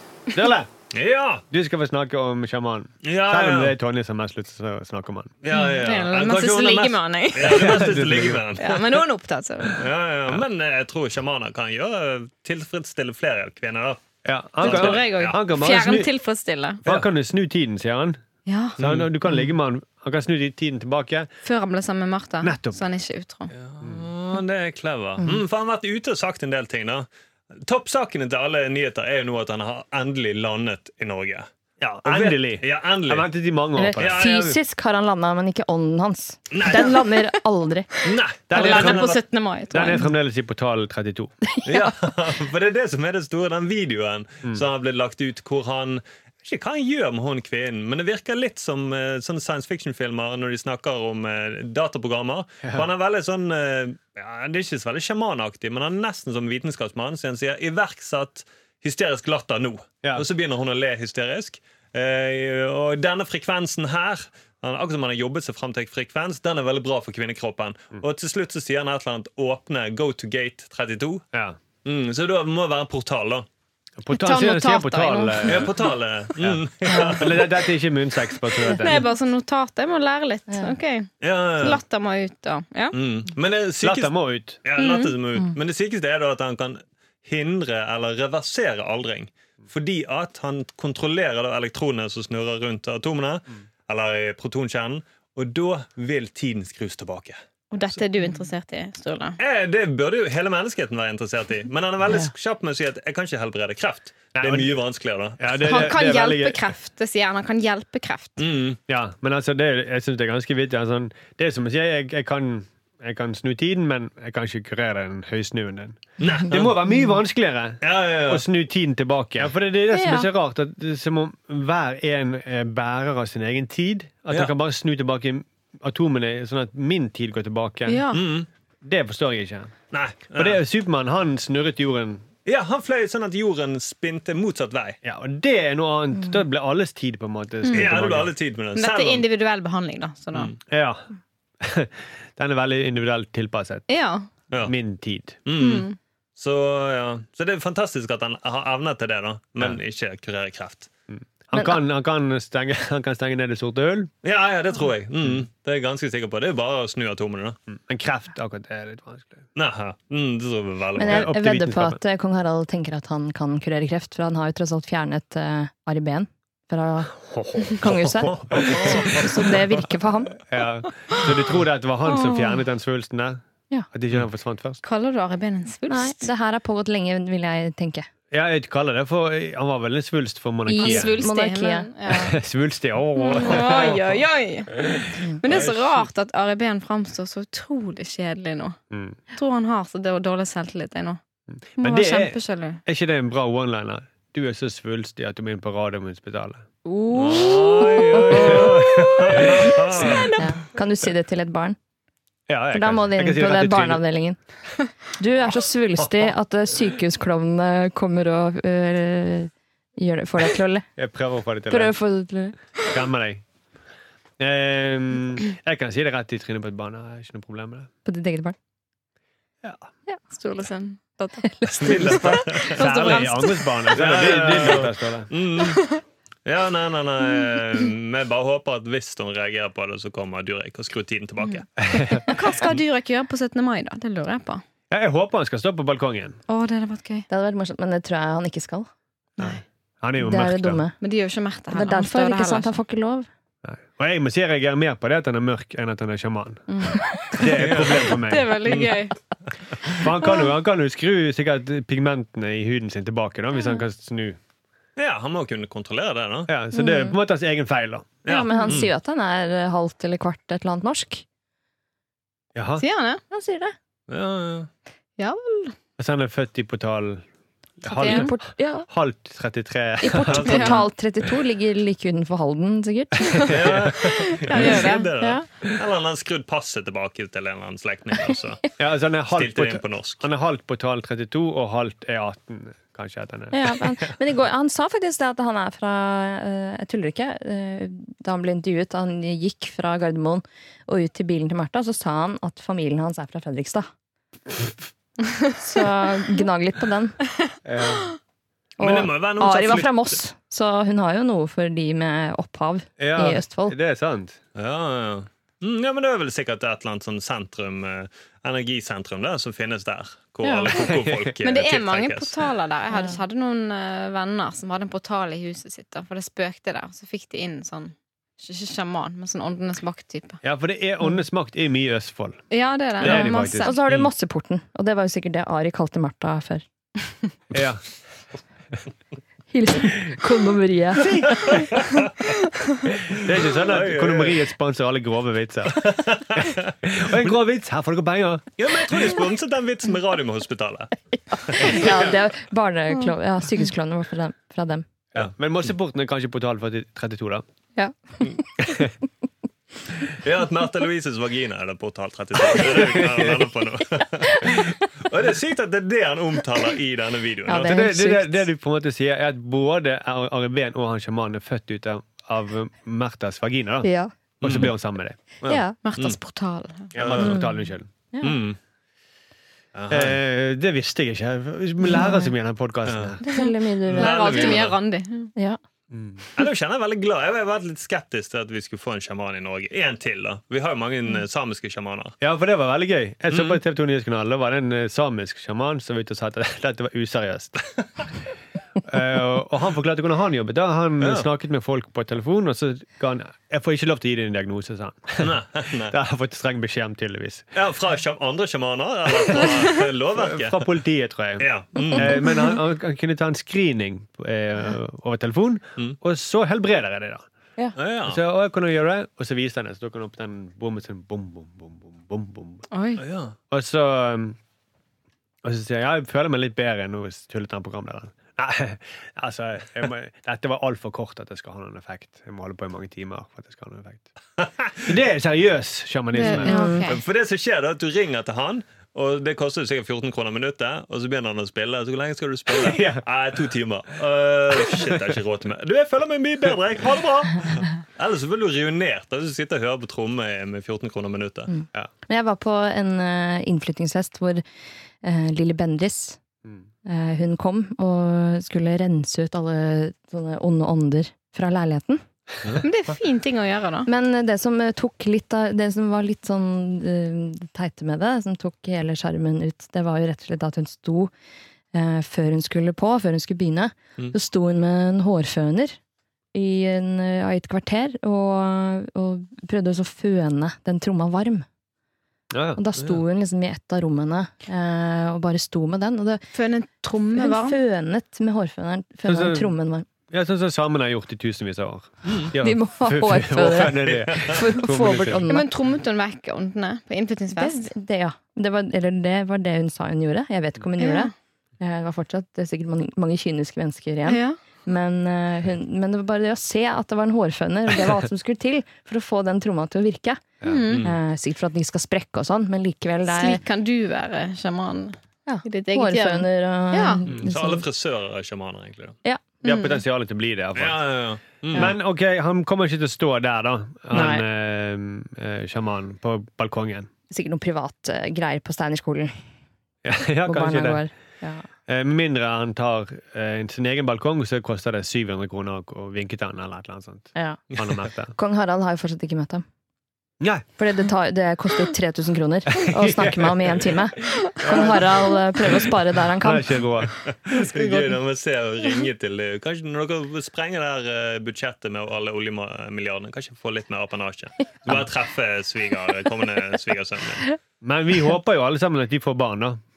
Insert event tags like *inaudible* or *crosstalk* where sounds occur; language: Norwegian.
Sturle, Ja, du skal få snakke om sjamanen. ja, Selv om det ja. er Tonje som har sluttet å snakke om han. ja, ja. Det er Jeg den kan masse ikke som ordne ligger mest- med han, jeg. Ja, det er mest til å ligge med han. Ja, men nå er han opptatt, så. Ja, ja. Men eh, jeg tror sjamaner kan gjøre tilfredsstille flere kvinner. da. Ja, han, Det kan, tror jeg også. han kan bare snu, Fjern tilfredsstille. for han kan jo snu tiden, sier han. Ja, Så han, du kan ligge med han. Han kan snu tiden tilbake. Før han ble sammen med Martha, Nettopp. så han er ikke utro. Ja, det er clever. Mm, for han har vært ute og sagt en del ting, da. Toppsakene til alle nyheter er jo nå at han har endelig landet i Norge. Ja, Og vet- endelig. Ja, Jeg endelig. ventet i mange år på det. Eller, ja, ja. fysisk har han landa, men ikke ånden hans. Nei. Den lander aldri. Nei, Den Han er, lander på fremdeles, 17. mai, tror den er jeg. fremdeles i portal 32. *laughs* Ja, for det er det som er det store, den videoen som har blitt lagt ut, hvor han jeg vet ikke hva han gjør med hun kvinnen, men det virker litt som eh, sånne science fiction-filmer når de snakker om eh, dataprogrammer. For han er veldig sånn eh, ja, Det er ikke så veldig sjamanaktig, men han er nesten som vitenskapsmann. Så han sier 'iverksatt hysterisk latter nå', Ja. og så begynner hun å le hysterisk. Eh, Eh, og denne frekvensen her han, akkurat som han har jobbet seg frem til en frekvens, den er veldig bra for kvinnekroppen. Og til slutt så sier han et eller annet åpne go to gate 32. Ja. Mm, så det må være en portal, da. Portal, sier, sier notater portal. innom. Ja, *laughs* portal eh, mm. Ja. Eller det- dette er ikke munnsex. Bare så du vet *laughs* Nei, det. bare sånn notater. Jeg må lære litt. Ja. Ok, ja, ja. Latter må ut, da. Ja. Mm. Men det sykeste Latter må ut. Ja, latter som er ut. Men det sykeste er da at han kan hindre eller reversere aldring. Fordi at han kontrollerer da elektronene som snurrer rundt atomene, Mm. eller i protonkjernen, og da vil tiden skrus tilbake. Og dette er du interessert i, Sturle. Eh, Det burde jo hele menneskeheten være interessert i. Men han er veldig Ja. kjapp med å si at 'jeg kan ikke helbrede kreft'. Det og- er mye vanskeligere, da. Ja, det- Han det- kan det er veldig hjelpe gøy. kreft, det sier han. Han kan hjelpe kreft. Mm. Ja, men altså, det, er- jeg syns det er ganske vittig. Altså, sånn, det er som å si jeg, jeg, kan, jeg kan snu tiden, men jeg kan ikke kurere den høysnuen din. Nei. Det må være mye vanskeligere Ja, ja, ja. å snu tiden tilbake. Ja, for det, er det som er så rart, at det er som om hver en er bærer av sin egen tid. At Ja. han kan bare snu tilbake atomene, sånn at min tid går tilbake. Ja. Mm. Det forstår jeg ikke. Nei. For det er Supermann, han snurret jorden. Ja, han fløy sånn at jorden spinte motsatt vei. Ja, og det er noe annet. Da ble alles tid, på en måte. skrudd Ja, det tilbake. ble alle tid med det. Mm. Men dette Selv er om- individuell behandling, da. Så da. Ja. *laughs* Den er veldig individuelt tilpasset. Ja. Ja. Min tid. Mm. Så, ja. så det er fantastisk at han har evne til det, da, men ikke kurere kreft. Han, Men- kan, han, kan stenge, *laughs* han kan stenge ned det sorte hull, Ja, ja, det tror jeg. Mm. Det er jeg ganske sikker på. Det er jo bare å snu atomene, da. men kreft akkurat det er litt vanskelig. Nei, ja. mm, det tror jeg er veldig Men bra. jeg, opp til jeg vedder på vitenskapen. at eh, kong Harald tenker at han kan kurere kreft, for han har jo tross alt fjernet uh, Ari Behn fra kongehuset. Så, så det virker for ham. Ja. Så du tror det at det var han som fjernet den svulsten der? Ja. At ikke den forsvant først? Kaller du Ari Behn en Nei, svulst? det her har pågått lenge, vil jeg tenke. Ja, jeg kaller det for Han var vel en svulst for monarkiet. I- Svulstig, Monarkiet. men- ja. *laughs* svulst, ja. Mm. Åh. Oi, oi, oi. Men det er så rart at Ari Behn framstår så utrolig kjedelig nå. Mm. Jeg tror han har så det- dårlig selvtillit, jeg nå. Må Men være det er- kjempesjalu. Er ikke det en bra one-liner? Du er så svulstig at du må inn på Radiumhospitalet. Mm. Oh. Oi, oi, oi. Ja. Kan du si det til et barn? Ja, jeg For da kan- må de jeg inn kan si det på den rett ut til- barneavdelingen. Du er så svulstig at eh, sykehusklovnene kommer og eh, gjør det, får deg til å le. Jeg prøver å få det til. Prøv å få det til å le. Skremme deg. Ehm, jeg kan si det rett i trynet på et barn. Jeg har ikke noe problem med det. På ditt eget barn. Stole sin datter. Stille. Først og Særlig i fremst. andres barn. altså. Ja, ja, ja. Det- det- det- det- Mm. Ja, nei, nei, nei. Vi bare håper at hvis hun reagerer på det, så kommer Durek og skrur tiden tilbake. Mm. Men hva skal Durek gjøre på 17. mai, da? Det lurer jeg på. Ja, Jeg håper han skal stå på balkongen. Å, det hadde vært gøy. Det hadde vært morsomt, men det tror jeg han ikke skal. Han er jo Det er mørk, det da. dumme. Men de gjør jo ikke Märtha Det heller. er Han derfor står altså. der ikke heller sant, han får ikke lov. Og jeg må si jeg reagerer mer på det at han er mørk, enn at han er sjaman. Mm. Det er et problem for *laughs* ikke. Det er meg. veldig gøy. *laughs* For han kan, jo, han kan jo skru sikkert pigmentene i huden sin tilbake, da, hvis han kan snu. Ja, Han må kunne kontrollere det, da. Ja, så det Mm. er på en måte hans egen feil, da. Ja, men han Mm. sier jo at han er eh, halvt eller kvart et eller annet norsk. Jaha. Sier han det? Han sier det. Ja, ja. Ja vel. Altså, han er født i portal I, halvt, port, ja. halvt 33. *laughs* I port, Ja. portal 32 ligger like utenfor Halden, sikkert. Ja. Han gjør det. det, da. Eller han har skrudd passet tilbake til en eller annen slektning. og så Ja, altså, han er halvt Stilte det inn portal- på norsk. han er halvt portal 32 og halvt E18, kanskje. at han er. Ja, men, men i går, han sa faktisk det at han er fra eh, Jeg tuller ikke. eh, da han ble intervjuet, han gikk fra Gardermoen og ut til bilen til Martha, så sa han at familien hans er fra Fredrikstad. Så gnag litt på den. Eh, Og *laughs* Men det må jo være noen som Ari var flytter- fra Moss, så hun har jo noe for de med opphav Ja. i Østfold. Det er sant. Ja, ja. Mm, ja, men det er vel sikkert et eller annet sånn sentrum, eh, energisentrum der, som finnes der. Hvor Ja. altså. alle koko-folk eh, Men det er mange tiltrekkes. portaler der. Jeg hadde, hadde noen eh, venner som hadde en portal i huset sitt, da, for det spøkte der. Så fikk de inn sånn ikke ikke sjaman, men sånn åndenes makt-type. Ja, for det Mm. er åndenes makt er mye i Østfold. Ja, det er det. Det er det de er masse. altså, Og så har du Mosseporten, og det var jo sikkert det Ari kalte Martha før. Ja. Hilsen *laughs* kondomeriet. Det er ikke sånn at kondomeriet sponser alle grove *laughs* vitser. Og en grov vits! Her får dere penger! Ja, men jeg tror de sponset den vitsen med Radiumhospitalet. *laughs* Ja, det er barneklo- ja, sykehusklovnene var fra dem. Fra dem. Men Mosseporten er kanskje portal 32, da. Ja. Ja, at Märtha Louises vagina er det portal 32. Det er det vi kan lande på nå. Og Og det er sykt at det er det han omtaler i denne videoen. Ja, da. Så Altså, Det er det, helt det, det, sykt. det du på en måte sier, er at både Arven og han sjamanen er født ut av, av Märthas vagina, da. Ja. og så blir hun sammen med deg. ja. Marthas portal. Ja, Martha Portal, unnskyld. Mm. Eh, det visste jeg ikke. Vi må lære så mye i denne podkasten. Det er veldig mye du Det Nei. vet. er alltid mye Randi. Ja. Eller, jeg kjenner jeg veldig glad. Jeg har vært litt skeptisk til at vi skulle få en sjaman i Norge. En til, da. Vi har jo mange eh, samiske sjamaner. Ja, for det var veldig gøy. Mm. Jeg så på TV 2 Nyhetskanalen, da var det en eh, samisk sjaman som var ute og sa at *laughs* dette var *laughs* useriøst. Eh, og, og han forklarte hvordan han jobbet. da Han Ja. snakket med folk på telefon, og så ga han 'Jeg får ikke lov til å gi deg en diagnose', *laughs* sa han. Nei, nei. Det har jeg fått streng beskjed om, tydeligvis. Ja, fra sjam- andre sjamaner? Eller fra eh, lovverket? Fra politiet, tror jeg. Ja. Mm. Eh, Men han, han, han kunne ta en screening eh, over telefon, og så helbreder jeg det, da. Ja, ja. Så, og jeg kunne gjøre det, og så viste han det, så tok han opp den bommen sånn bom, bom, bom, bom, bom, bom. Oi. Ja. Og så um, Og så sier jeg ja, jeg føler meg litt bedre nå, hvis tullet han programlederen. *laughs* Nei, altså jeg må, Dette var altfor kort at det skal ha noen effekt. Jeg må holde på i mange timer for at det skal ha noen effekt. Så det er seriøs Det, sjamanisme. ja, ok. For det som skjer, da, er at du ringer til han, og det koster jo sikkert 14 kroner minuttet, og så begynner han å spille. Så hvor lenge skal du spille? Ja. Nei, to timer. Øh, shit, jeg har ikke råd til mer. Du, jeg føler meg mye bedre. Jeg. Ha det bra! Ellers så blir du ruinert da, hvis du sitter og hører på tromme med 14 kroner minuttet. Ja. Men jeg var på en eh, innflyttingsfest hvor eh, Lille Bendris Mm. eh, hun kom og skulle rense ut alle sånne onde ånder fra leiligheten. *laughs* Men det er en fin ting å gjøre, da. Men det som eh, tok litt av Det som var litt sånn eh, det teite med det, som tok hele sjarmen ut, det var jo rett og slett at hun sto eh, før hun skulle på, før hun skulle begynne. Mm. Så sto hun med en hårføner i, en, eh, i et kvarter og, og prøvde også å føne den tromma varm. Ja, Og da sto hun liksom i et av rommene eh, og bare sto med den. Og det, Føne en tromme hun varm. fønet med hårføneren. Fønet Altså- trommen varm. ja, sånn som samene har gjort i tusenvis av år. Ja. De Mm. må ha *laughs* hårføner Hårføner, det. for å få bort Ja, åndene. men trommet hun vekk åndene på innflyttingsfest? Det, det, ja. det, var, eller det var det hun sa hun gjorde. Jeg vet ikke om hun Ja. gjorde det. Eh, Det var fortsatt det er sikkert mange, mange kyniske mennesker igjen. Ja. Men, eh, hun, men det var bare det å se at det var en hårføner, og det var alt som skulle til for å få den tromma til å virke. Mm. Eh, Sikkert for at den ikke skal sprekke og sånn, men likevel det er Slik kan du være sjaman. ja, i ditt eget hjem. hårføner og liksom Ja. Mm. Så alle frisører er sjamaner, egentlig. De Da. Mm. har potensial til å bli det. i hvert fall. Ja, ja, ja. Mm. Men ok, han kommer ikke til å stå der, da. Nei. Han eh, eh, sjamanen på balkongen. *laughs* Sikkert noen private greier på Steinerskolen. ja, ja, på kanskje det. barnegård. Ja. Eh, Med mindre han tar eh, sin egen balkong, så koster det 700 kroner å- å vinke til han eller et eller annet sånt. Ja. Han har merket *laughs* det. Kong Harald har jo fortsatt ikke møtt ham. Nei. Fordi det, tar, det koster 3000 kroner å snakke med ham i en time. Kong Harald eh, prøver å spare der han Han kan. har ikke råd. Det er gøy når man ser og ringer til eh, Kanskje når dere sprenger det her eh, budsjettet med alle oljemilliardene, kanskje få litt mer apanasje. Du Bare treffe sviger, eh, kommende svigersønnen din. Men vi håper jo alle sammen at de får barn, da.